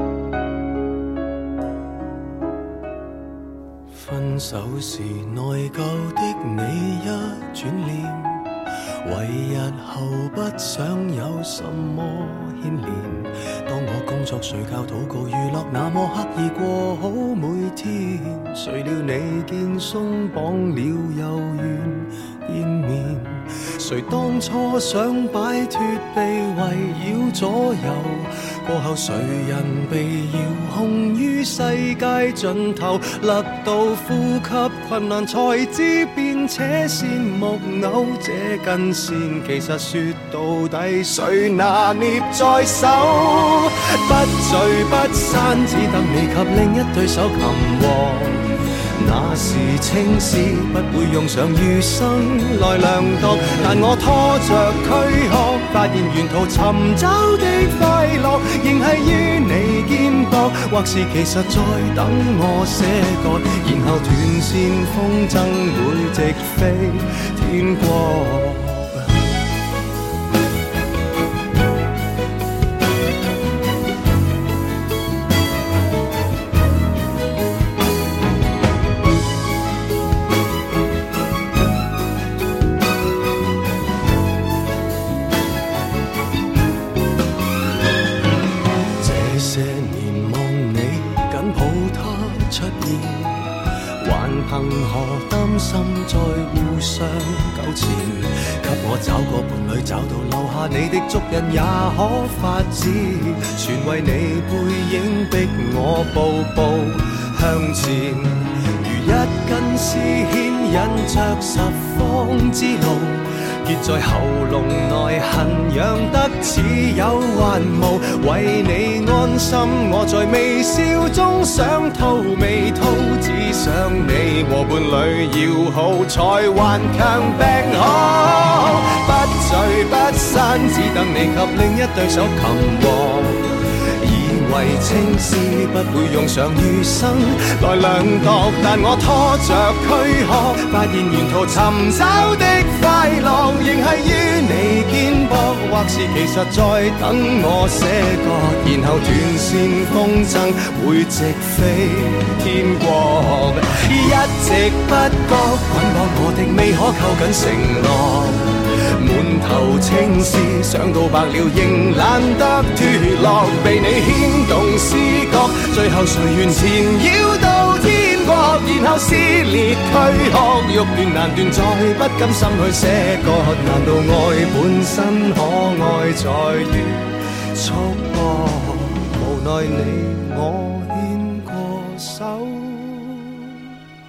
分手时内疚的你一转脸，为日后不想有什么牵连。当我工作、睡觉、祷告、娛樂，那麼刻意過好每天，谁料你見鬆綁了又怨見面。谁當初想擺脱被圍繞左右，過後誰人被遙控於世界盡頭，勒到呼吸困難才知變且善木偶這根線，其實説到底，誰拿捏在手？不聚不散，只等你及另一對手擒獲。那是青史，不會用上餘生來量度。但我拖着軀殼，發現沿途尋找的快樂，仍係於你肩膊。或是其實再等我些個，然後斷線風箏會直飛天國。這些年望你緊抱他出現，還憑何擔心再互相糾纏？給我找個伴侶，找到留下你的足印也可發展，全為你背影逼我步步向前，如一根絲牽引着十方之路。結在喉嚨內，痕癢得似有還無。為你安心，我在微笑中想吐未吐，只想你和伴侶要好，才頑強病好。不聚不散，只等你及另一對手擒獲。以為青絲不會用上餘生來量度，但我拖着軀殼，發現沿途尋找的快樂，仍係於你肩膊。或是其實再等我些個，然後斷線風箏會直飛天國，一直不覺捆綁我的未可扣緊承諾。滿頭青絲，想到白了仍懶得脱落，被你牽動思覺，最後誰願纏繞到天國，然後撕裂軀殼，欲斷難斷，再不甘心去捨割，難道愛本身可愛在於束縛？無奈你我牽過手，